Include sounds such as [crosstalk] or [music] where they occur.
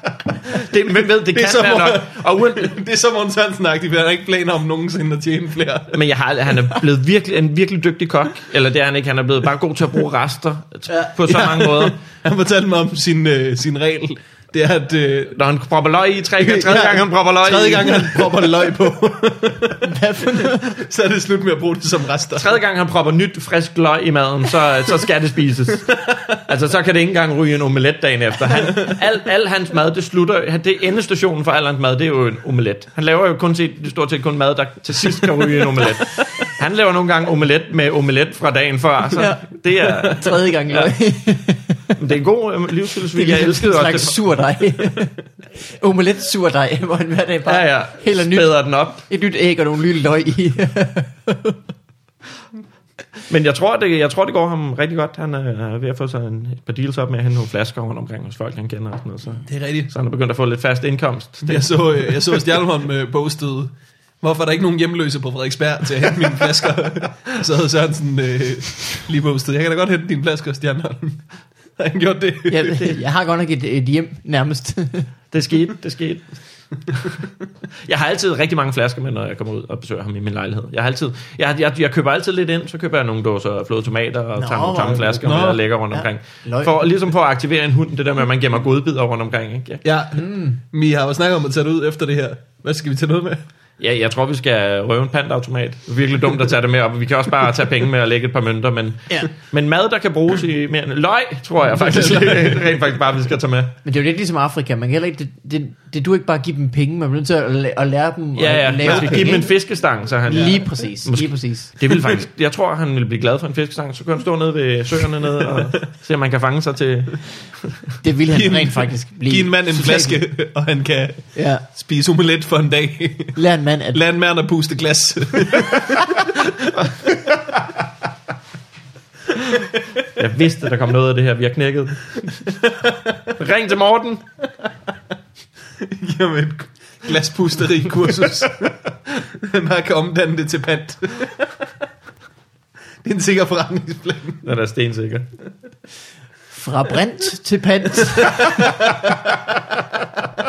Det, hvem ved, det, Det er kan så være meget. nok. Og uan, det er så Morten Sørensen-agtigt, for han har ikke planer om nogensinde at tjene flere. men jeg har, han er blevet virkelig, en virkelig dygtig kok. Eller det er han ikke. Han er blevet bare god til at bruge rester t- på så Ja. mange måder. Han fortalte mig om sin, øh, sin regel. Det er, at... Øh, Når han propper løg i, [laughs] tre, tredje gang han propper løg Tredje i. gang han propper [laughs] løg på. Hvad for noget? så er det slut med at bruge det som rester. Tredje gang han propper nyt frisk løg i maden, så, så skal det spises. Altså, så kan det ikke engang ryge en omelet dagen efter. Han, al, al hans mad, det slutter, han- det er endestationen for al hans mad, det er jo en omelet. Han laver jo kun set, stort set kun mad, der til sidst kan ryge en omelet. Han laver nogle gange omelet med omelet fra dagen før. Så Ja. det, er, Tredje gang. Ja. [laughs] det er en god øh, livsstilsvig. Jeg elskede også også ligesom slags surdej. det. [laughs] Omelet surdej, [laughs] hvor han hver dag bare Ja, ja. hælder nyt, Spæder den op. et nyt æg og nogle lille [laughs] løg i. Men jeg tror, det, jeg tror, det går ham rigtig godt. Han er ved at få sig en, et par deals op med at hente nogle flasker rundt omkring hos folk, han kender. Og sådan noget, så. Det er rigtigt. Så han er begyndt at få lidt fast indkomst. Det, Jeg så, øh, jeg så Stjernholm øh, postet, hvorfor er der ikke nogen hjemløse på Frederiksberg til at hente mine flasker? så havde Sørensen øh, lige postet, jeg kan da godt hente dine flasker, Stjernholm. Har han gjort det? Ja. jeg, jeg har godt nok et, et hjem nærmest. [laughs] det skete, det skete. jeg har altid rigtig mange flasker med, når jeg kommer ud og besøger ham i min lejlighed. Jeg, har altid, jeg, jeg, jeg køber altid lidt ind, så køber jeg nogle dåser flåede tomater og Nå, tager nogle tamme flasker med nå. og lægger rundt Ja. omkring. Løg. For, ligesom for at aktivere en hund, det der med, at man gemmer godbidder rundt omkring. Ikke? Ja. ja. Vi har jo snakket om at tage det ud efter det her. Hvad skal vi tage noget med? Ja, jeg tror, vi skal røve en pandautomat. Det er virkelig dumt at tage det med op. Vi kan også bare tage penge med og lægge et par mønter, men, Ja. men mad, der kan bruges i mere end løg, tror [laughs] jeg faktisk [laughs] rent faktisk bare, vi skal tage med. Men det er jo lidt ligesom Afrika. Man kan heller ikke, det, det, det du ikke bare give dem penge, man er nødt til at, la- at lære dem Ja, ja. at Man lave skal penge. give dem en ikke? fiskestang, så han... Lige præcis, Måske- lige præcis. Det vil faktisk... Jeg tror, han ville blive glad for en fiskestang. Så kan han stå nede ved søerne nede og se, om man kan fange sig til... Det vil Giv en- han rent faktisk blive. Giv en mand en Totalt. flaske, og han kan Ja, spise omelet for en dag. lær en mand at... Lad en mand at puste [laughs] glas. Jeg vidste, der kom noget af det her. Vi har knækket. Ring til Morten. Giv ham et [laughs] glaspusteri-kursus. Han bare kan omdanne det til pant. Det er en sikker forretningsplan. Den er stensikker. Fra brint til pant.